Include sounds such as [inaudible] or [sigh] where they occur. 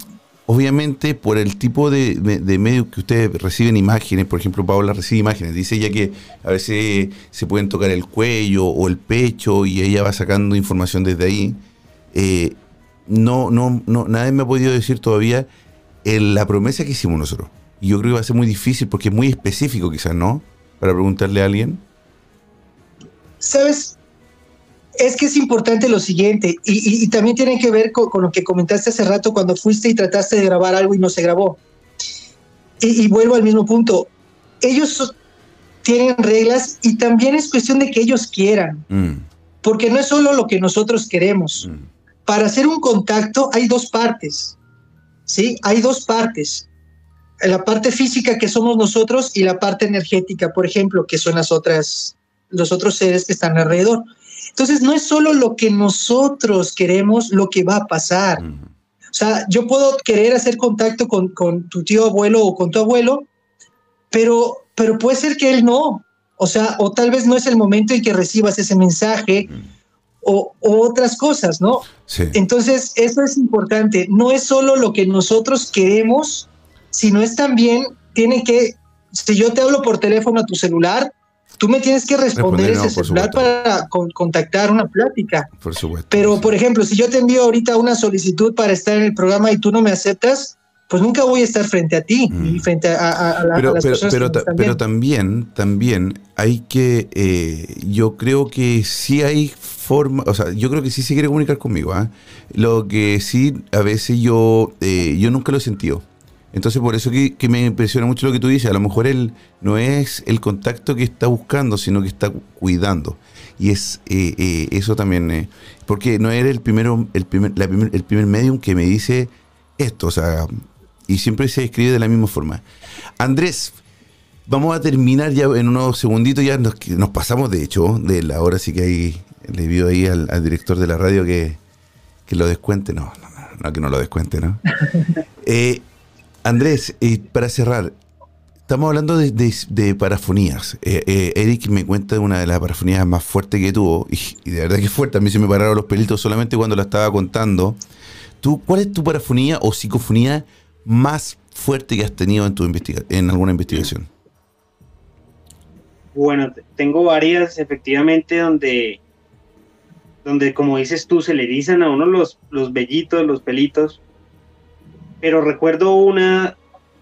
obviamente por el tipo de, de medios que ustedes reciben imágenes, por ejemplo, Paola recibe imágenes, dice ella que a veces se pueden tocar el cuello o el pecho y ella va sacando información desde ahí. Eh, no, no, no, nadie me ha podido decir todavía la promesa que hicimos nosotros Y yo creo que va a ser muy difícil porque es muy específico quizás, ¿no? Para preguntarle a alguien. ¿Sabes? Es que es importante lo siguiente, y, también tiene que ver con, lo que comentaste hace rato cuando fuiste y trataste de grabar algo y no se grabó. Y, vuelvo al mismo punto. Ellos tienen reglas y también es cuestión de que ellos quieran. Mm. Porque no es solo lo que nosotros queremos. Mm. Para hacer un contacto hay dos partes. ¿Sí? Hay dos partes. La parte física que somos nosotros y la parte energética, por ejemplo, que son las otras, los otros seres que están alrededor. Entonces, no es solo lo que nosotros queremos lo que va a pasar. O sea, yo puedo querer hacer contacto con, con, tu tío abuelo o con tu abuelo, pero, pero puede ser que él no. O sea, o tal vez no es el momento en que recibas ese mensaje o, otras cosas, ¿no? Sí. Entonces, eso es importante. No es solo lo que nosotros queremos, sino es también, tiene que, si yo te hablo por teléfono a tu celular, tú me tienes que responder, ese celular para contactar una plática. Por supuesto. Pero, por ejemplo, si yo te envío ahorita una solicitud para estar en el programa y tú no me aceptas, pues nunca voy a estar frente a ti y mm. frente a, la, pero, las pero, personas pero, pero, también, también hay que, eh, yo creo que sí hay forma, o sea, yo creo que sí se quiere comunicar conmigo. ¿ah? Lo que sí, a veces yo, eh, yo nunca lo he sentido. Entonces, por eso que, me impresiona mucho lo que tú dices. A lo mejor él no es el contacto que está buscando, sino que está cuidando. Y es eh, eh, eso también. Eh, porque no era el primero, el primer, el primer medium que me dice esto. O sea, y siempre se escribe de la misma forma. Andrés, vamos a terminar ya en unos segunditos. Ya nos, pasamos, de hecho, de la hora. Sí que le pido ahí al, director de la radio que, que lo descuente. No, no, no, no, que no lo descuente, ¿no? [laughs] eh, Andrés, para cerrar, estamos hablando de, parafonías. Eh, eh, Eric me cuenta de una de las parafonías más fuertes que tuvo, y, de verdad que fuerte, a mí se me pararon los pelitos solamente cuando la estaba contando. ¿Tú, ¿Cuál es tu parafonía o psicofonía más fuerte que has tenido en, tu en alguna investigación? Bueno, tengo varias, efectivamente, donde, donde como dices tú, se le erizan a uno los, los vellitos, los pelitos pero recuerdo una